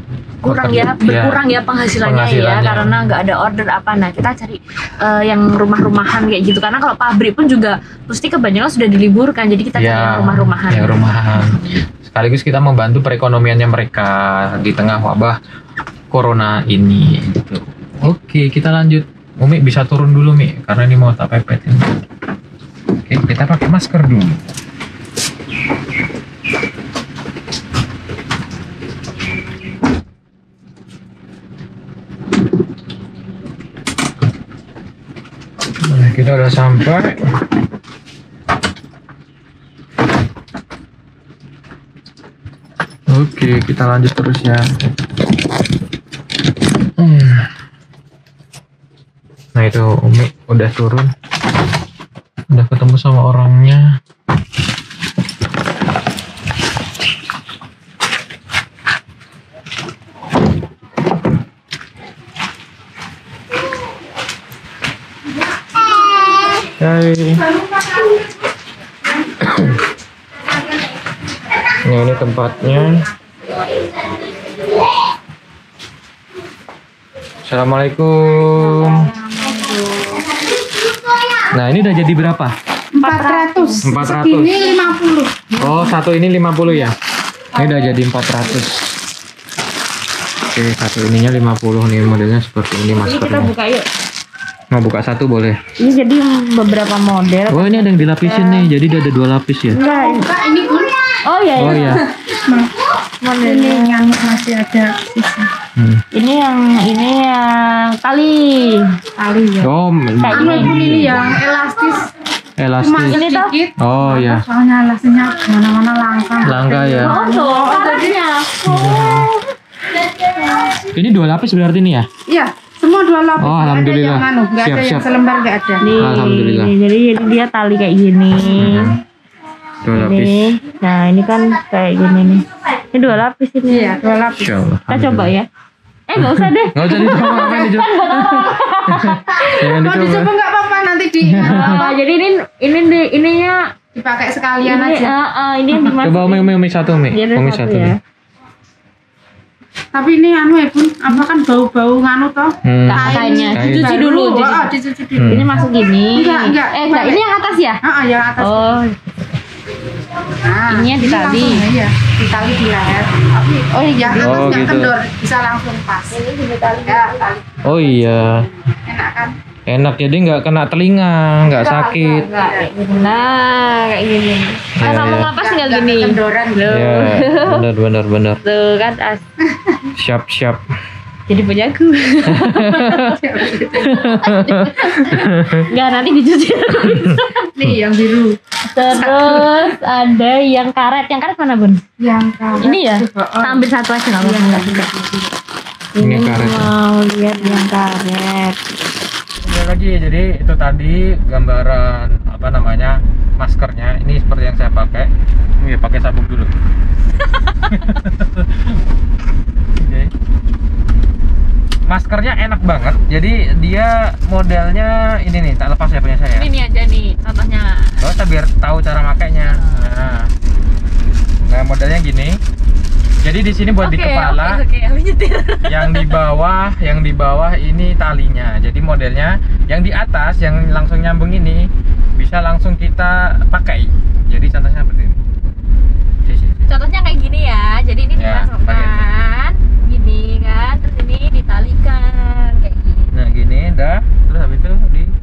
kurang ya ya. berkurang ya penghasilannya, ya Penghasilannya. karena nggak ada order apa nah kita cari eh, yang rumah-rumahan kayak gitu karena kalau pabrik pun juga pasti kebanyakan sudah diliburkan jadi kita cari yang rumah-rumahan yang rumahan. Sekaligus kita membantu perekonomiannya mereka di tengah wabah corona ini. Gitu. Oke, kita lanjut. Umi bisa turun dulu Mi, karena ini mau tak pepetin. Oke, kita pakai masker dulu. Nah, kita udah sampai. Oke, kita lanjut terus ya. Hmm. Nah itu Umi udah turun, udah ketemu sama orangnya. Hai. Nah ini tempatnya. Assalamualaikum. Nah ini udah jadi berapa? 400. 400. Ini 50. Oh satu ini 50 ya? Ini udah jadi 400. Oke satu ininya 50 nih modelnya seperti ini ini kita maskernya. buka yuk Mau buka satu boleh? ini jadi beberapa model Oh ini ada yang dilapisin nih, jadi dia ada dua lapis ya? enggak ini oh iya Oh iya iya. Ini yang masih ada sisa. Hmm. Ini yang ini yang tali. Tali ya. Oh, Kayak pun ini yang elastis. Cuma elastis. Ini toh? sedikit. Oh ya, Soalnya elastisnya mana-mana langka. langka ya. Oh, karetnya. Ini dua lapis berarti ini ya? Iya, semua dua lapis. Oh, alhamdulillah. Ada yang anu, Siap, ada yang siap. selembar nggak ada. Nih, Alhamdulillah. Jadi dia tali kayak gini. Dua lapis. Ini. Nah, ini kan kayak gini nih. Ini dua lapis ini. Iya, dua lapis. Insya Allah. Kita coba ya. Eh, nggak usah deh. Nggak usah dicoba, ngapain dicoba? Jangan Mau dicoba. dicoba nggak apa-apa nanti di Ah, jadi ini ini di ininya dipakai sekalian ini, aja. ah, ah, ini yang dimasukin. Coba umi umi umi satu umi, Iya, umi satu satu ya. nih. Tapi ini anu ya bun, apa kan bau-bau nganu toh? Hmm. Tak katanya Kain. dicuci dulu. Oh, dicuci. oh, dicuci dulu. Hmm. Ini masuk gini. Enggak, enggak. Eh, enggak. Ini yang atas ya? Ah, ah, yang atas. Oh, Nah, ini yang langsung, Iya, ditali di leher. Tapi oh gini. atas Oh, nggak gitu. kendor, bisa langsung pas. Ini gini tali. Ya, tali. Oh iya, Enak kan? enak jadi nggak kena telinga, nggak sakit. Enggak, gini. Nah, kayak gini. Kan Iya, kamu iya. ngapa tinggal Nggak gini? Kendoran gitu. Ya, benar benar benar. Tuh kan as. Siap siap. Jadi punya aku. Enggak, nanti dicuci. Nih yang biru. Terus ada yang karet. Yang karet mana, Bun? Yang karet. Ini ya? Oh, Kita ambil satu aja nggak Iya, apa-apa. enggak Ini karet. Mau lihat yang karet. Ada lagi jadi itu tadi gambaran apa namanya maskernya. Ini seperti yang saya pakai. Ini pakai sabuk dulu. Maskernya enak banget. Jadi dia modelnya ini nih, tak lepas ya punya saya. Ini nih aja nih contohnya. Gak usah biar tahu cara makainya. Nah, nah modelnya gini. Jadi di sini buat di Oke, kepala, aku nyetir. yang di bawah, yang di bawah ini talinya. Jadi modelnya yang di atas yang langsung nyambung ini bisa langsung kita pakai. Jadi contohnya seperti ini. Contohnya kayak gini ya. Jadi ini Ya, dimasukkan gini kan, terus ini ditalikan kayak gini. Nah gini, dah. Terus habis itu di